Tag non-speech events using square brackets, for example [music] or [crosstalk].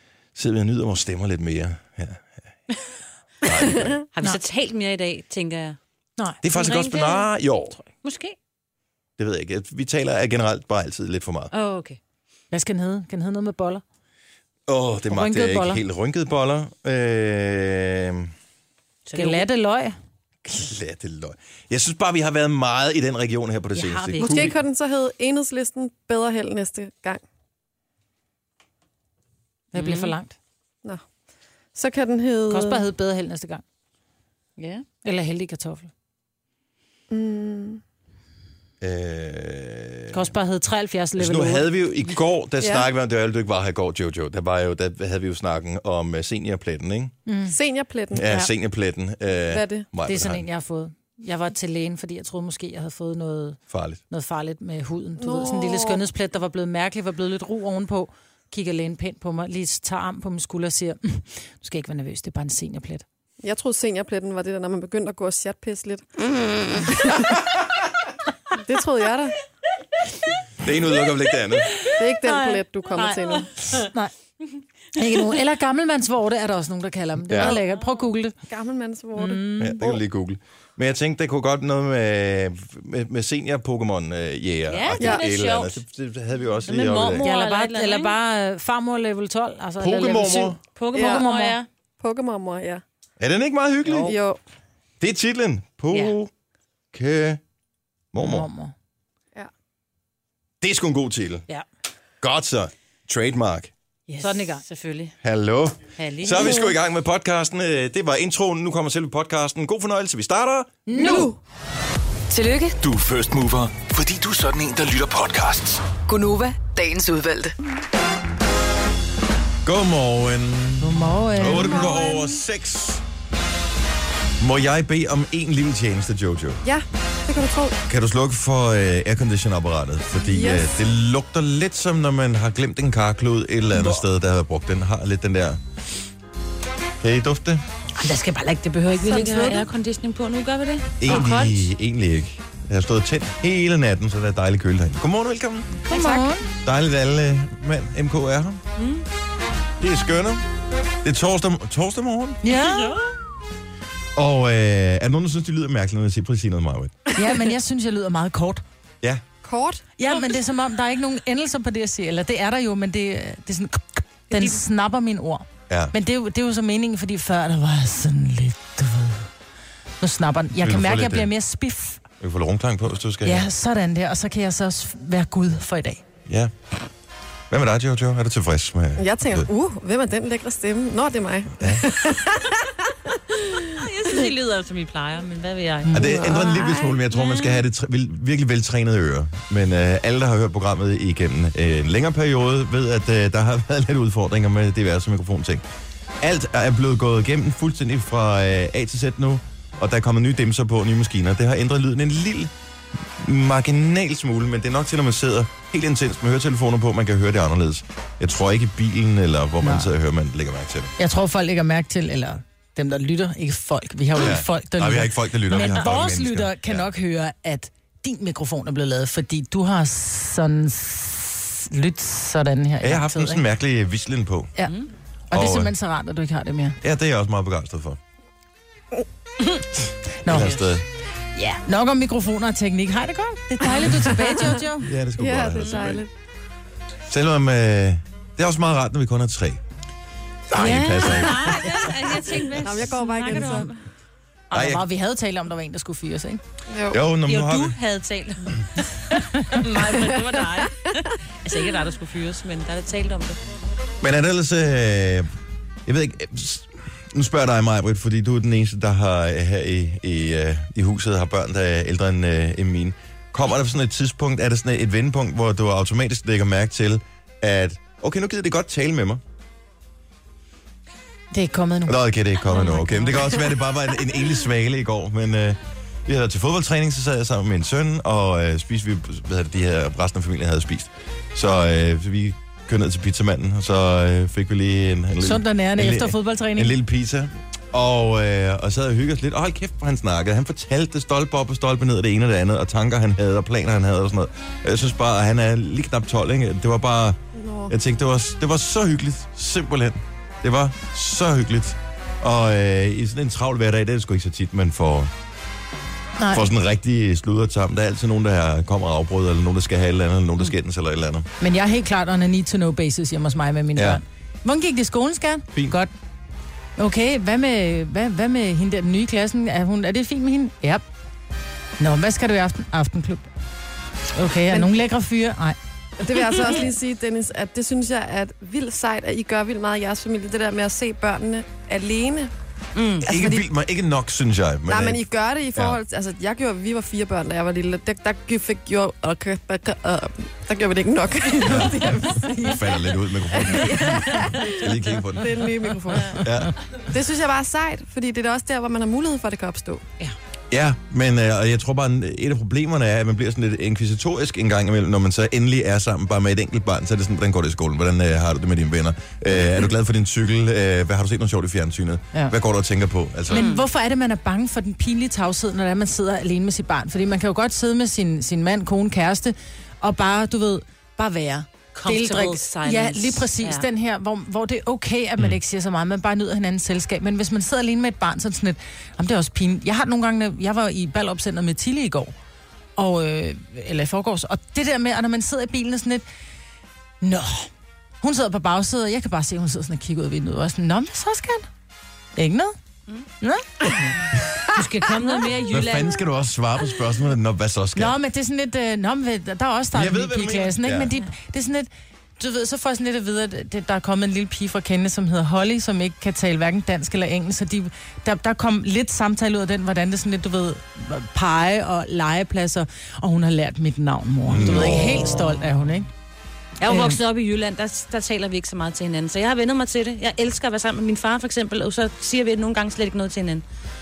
sidder vi og nyder vores stemmer lidt mere. Ja. Har vi så talt mere i dag, tænker jeg? Nej. Det er faktisk Men også ring det- bare i år. Måske. Det ved jeg ikke. Vi taler generelt bare altid lidt for meget. Åh, oh, okay. Hvad skal den hedde? Kan den hedde noget med boller? Åh, oh, det magter Rynkede jeg ikke boller. helt. Rynkede boller. Øh... Så det er Glatte løg? Glatte løg. Jeg synes bare, vi har været meget i den region her på det Ja, har seneste. vi. Kunne Måske vi- kan den så hedde Enhedslisten bedre held næste gang. Det bliver for langt. Det Nå. Så kan den hedde... kan også bare hedde bedre held næste gang. jo- Ja. Eller heldig kartoffel. Mm, Øh... Det kan også bare hedde 73 Altså, level nu over. havde vi jo i går, der Ja. snakkede vi om, det var jo, du ikke var her i går, Jojo, der, var jo, der havde vi jo snakken om uh, seniorpletten, ikke? Mm. seniorpletten. Ja, ja. seniorpletten. Uh, Hvad er det? Det er sådan en, jeg har fået. Jeg var til lægen, fordi jeg troede måske, jeg havde fået noget, Farligt. noget farligt med huden. Du Nå. ved, sådan en lille skønhedsplet, der var blevet mærkelig, var blevet lidt ro ovenpå. Kigger lægen pænt på mig, lige tager arm på min skulder og siger, "Mm, du skal ikke være nervøs, det er bare en seniorplet. Jeg troede, seniorpletten var det der, når man begyndte at gå og chatpisse lidt. Mm. [laughs] det troede jeg da. Det ene udelukker vel ikke det andet. Det er ikke den Nej. palet, du kommer Nej. til nu. Nej. Ikke nogen. Eller gammelmandsvorte er der også nogen, der kalder dem. Det er Ja. ja. lækkert. Prøv at google det. Gammelmandsvorte. Mm. Ja, det kan du lige google. Men jeg tænkte, det kunne godt noget med, med, med øh, senior-Pokémon-jæger. Ja, det er lidt sjovt. Det, det, havde vi jo også Med lige oppe i dag. mormor. Ja, eller eller et bare, eller eller, andet, eller ikke? bare øh, farmor level 12. Altså, eller level Pokémon. 7. Pokémon, Ja. ja. ja. Pokémon, ja. Er den ikke meget hyggelig? Jo. jo. Det er titlen. Poke-mormor. Mormor. Det er sgu en god titel. Ja. Godt så. Trademark. Yes, Sådan i gang. Selvfølgelig. Hallo. Hallo. Så er vi sgu i gang med podcasten. Øh, Det var introen. Nu kommer selve podcasten. God fornøjelse. Vi starter. Nu! Tillykke, Du er first mover, fordi du er sådan en, der lytter podcasts. Gunova, dagens udvalgte. Godmorgen. Godmorgen. 8 minutter over 6. Må jeg bede om en lille tjeneste, Jojo? Ja, det kan du tro. Kan du slukke for øh, aircondition-apparatet? Fordi Yes. øh, det lugter lidt som, når man har glemt en karklud et eller andet sted, der har været brugt. Den har lidt den der... Kan I dufte det? Der skal bare ikke, det behøver ikke. Vi Vi kan ikke ikke have have airconditioning på nu, gør vi det? Egentlig, egentlig ikke. Jeg har stået tæt hele natten, så det er dejligt køligt herinde. Godmorgen og velkommen. Godmorgen. Dejligt, at alle øh, mand MK er her. Mm. Det er skønne. Det er torsdag, torsdag morgen. [laughs] Ja. Og øh, er der nogen, der synes, det lyder mærkeligt, når jeg siger præcis noget meget? ja, men jeg synes, jeg lyder meget kort. Ja. Kort. Ja, men det er som om, der er ikke nogen endelser på det, jeg siger. Eller det er der jo, men det, øh, det er sådan... Den snapper mine ord. Ja. Men det er, jo, det er jo så meningen, fordi før der var jeg sådan lidt, du ved... Nu snapper den. Vil Jeg du kan få mærke, at lidt jeg bliver det? mere spiff. Vi kan få lidt rumklang på, hvis du skal. Ja, sådan der. Og så kan jeg så også være Gud for i dag. ja. Hvad med dig, Jojo? Er du tilfreds med... Jeg tænker, uh, hvem er den lækre stemme? Nå, det er mig. Jeg synes, I lyder, som I plejer, men hvad ved jeg? Ja, Altså, "Uh, det ændrer en lille smule, men jeg tror, man skal have det tr- vil- virkelig veltrænede ører. Men øh, alle, der har hørt programmet igennem øh, en længere periode, ved, at øh, der har [laughs] været lidt udfordringer med diverse mikrofonting. Alt er blevet gået igennem fuldstændig fra øh, A til Z nu, og der er kommet nye dimser på, nye maskiner. Det har ændret lyden en lille marginal smule, men det er nok til, når man sidder helt intenst med høretelefoner på, man kan høre det anderledes. Jeg tror ikke i bilen, eller hvor man Nej. sidder og hører, man lægger mærke til det. Jeg tror, folk ikke har mærke til, eller dem, der lytter, ikke folk. Vi har jo Ja. ikke folk, der Nej, vi har lytter. ikke folk, der lytter. vi Men har bare vores mennesker. lytter kan Ja. nok høre, at din mikrofon er blevet lavet, fordi du har sådan s- lyt sådan her. i Ja, jeg har lang haft tid, en sådan ikke? mærkelig vislen på. Ja. Og, Og, det er øh, simpelthen så rart, at du ikke har det mere. Ja, det er jeg også meget begejstret for. Nå, Det her sted. ja. nok om mikrofoner og teknik. Hej, det godt. Det er dejligt, du er tilbage, Jojo. Ja, det skulle Ja, det er dejligt. Selvom øh, det er også meget rart, når vi kun har tre. [laughs] Nej, ja. det passer ikke. Nej, det- altså, jeg tænkte, hvad Nå, men jeg går bare igen, snakker så. du om? Ej, jeg- jeg... vi havde talt om, der var en, der skulle fyres, ikke? Jo. Jo, når Jo, nu har du vi. havde talt om [laughs] det. Nej, men det var dig. altså ikke dig, der skulle fyres, men der er talt om det. Men er det ellers... Øh, jeg ved ikke... øh, s- Nu spørger jeg dig, Majbrit, fordi du er den eneste, der har øh, her i, i, øh, i huset har børn, der er ældre end, øh, end mine. Kommer der sådan et tidspunkt, er der sådan et vendepunkt, hvor du automatisk lægger mærke til, at okay, nu gider det godt tale med mig. Det er kommet nu. Nå, okay, det er ikke kommet nu. Okay, men det kan også være, at det bare var en, en enlig svale i går, men øh, vi havde været til fodboldtræning, så sad jeg sammen med min søn, og øh, spiste vi, hvad hedder det, de her, resten af familien havde spist. Så øh, så vi kørte ned til pizzamanden, og så øh, fik vi lige en, en, lille, Sundt og nærende en, efter lille- en fodboldtræning. lille pizza. og, øh, og sad og hyggede os lidt. Og hold kæft, hvor han snakkede. Han fortalte det stolpe op og stolpe ned, og det ene og det andet, og tanker han havde, og planer han havde, og sådan noget. Jeg synes bare, at han er lige knap 12, ikke? Det var bare... Nå. Jeg tænkte, det var, det var så hyggeligt, simpelthen. Det var så hyggeligt. Og øh, i sådan en travl hverdag, det er det sgu ikke så tit, man får, Nej. får sådan rigtig sludret sammen. Der er altid nogen, der kommer og afbryder, eller nogen, der skal have et eller andet, eller Mm. nogen, der skændes, eller et eller andet. Men jeg er helt klart on a need to know basis hjemme hos mig med mine Ja. ja. børn. Hvordan gik det i skolen, skat? Fint. Godt. Okay, hvad med, hvad, hvad med hende der, den nye i klassen? Er, hun, er det fint med hende? Ja. Nå, hvad skal du i aften? Aftenklub. Okay, er Men... Men- nogen lækre fyre? Nej. Det vil jeg altså også lige sige, Dennis, at det synes jeg er vildt sejt, at I gør vildt meget i jeres familie. Det der med at se børnene alene. Altså, Mm. Altså, ikke fordi- vildt, men ikke nok, synes jeg. Nej, men øh, I gør det i forhold til... Altså, jeg gjorde, vi var fire børn, da jeg var lille. Der, der gik- fik jo... Okay, der, der, der gjorde vi det ikke nok. [laughs] det, jeg vil sige. Jeg falder lidt ud i mikrofonen. Jeg skal lige kigge på den. [laughs] det er en ny mikrofon. Ja, Det synes jeg bare er sejt, fordi det er da også der, hvor man har mulighed for, at det kan opstå. ja men øh, og jeg tror bare, et af problemerne er, at man bliver sådan lidt inkvisitorisk en gang imellem, når man så endelig er sammen bare med et enkelt barn. Så er det sådan, hvordan går det i skolen? Hvordan øh, har du det med dine venner? Øh, er du glad for din cykel? Øh, hvad har du set noget sjovt i fjernsynet? Ja. Hvad går du og tænker på? Altså, Men hvorfor er det, man er bange for den pinlige tavshed, når det er, man sidder alene med sit barn? Fordi man kan jo godt sidde med sin, sin mand, kone, kæreste, og bare, du ved, bare være. Comfortable Deldrik. silence. Ja, lige præcis. Ja. Ja. Den her, hvor, hvor det er okay, at man mm. ikke siger så meget, man bare nyder hinandens selskab. Men hvis man sidder alene med et barn, så er det sådan lidt, jamen det er også pinligt. Jeg har nogle gange, jeg var i ballopcenteret med Tilly i går, og, øh, eller i forgårs, og det der med, at når man sidder i bilen og sådan lidt, nå, hun sidder på bagsædet, og jeg kan bare se, at hun sidder sådan og kigger ud af vinduet, og jeg er sådan, nå, men så skal han. Ikke noget? Mm. Nå? Du skal komme noget mere i hvad Jylland. fanden skal du også svare på spørgsmålet, når hvad så skal? Nå, men det er sådan lidt... Øh, nå, men ved- der er også Jeg startet ved, en lille hvad du pige i klassen, mener. ikke? Ja. Men de, det er sådan lidt... Du ved, så får jeg sådan lidt at vide, at det, der er kommet en lille pige fra Kenya, som hedder Holly, som ikke kan tale hverken dansk eller engelsk, så de, der, der kom lidt samtale ud af den, hvordan det sådan lidt, du ved, pege og legepladser, og hun har lært mit navn, mor. Du ved ikke, helt stolt er hun, ikke? Jeg er Øhm. jo vokset op i Jylland, der, der taler vi ikke så meget til hinanden. Så jeg har vendet mig til det. Jeg elsker at være sammen med min far for eksempel, og så siger vi nogle gange slet ikke noget til hinanden.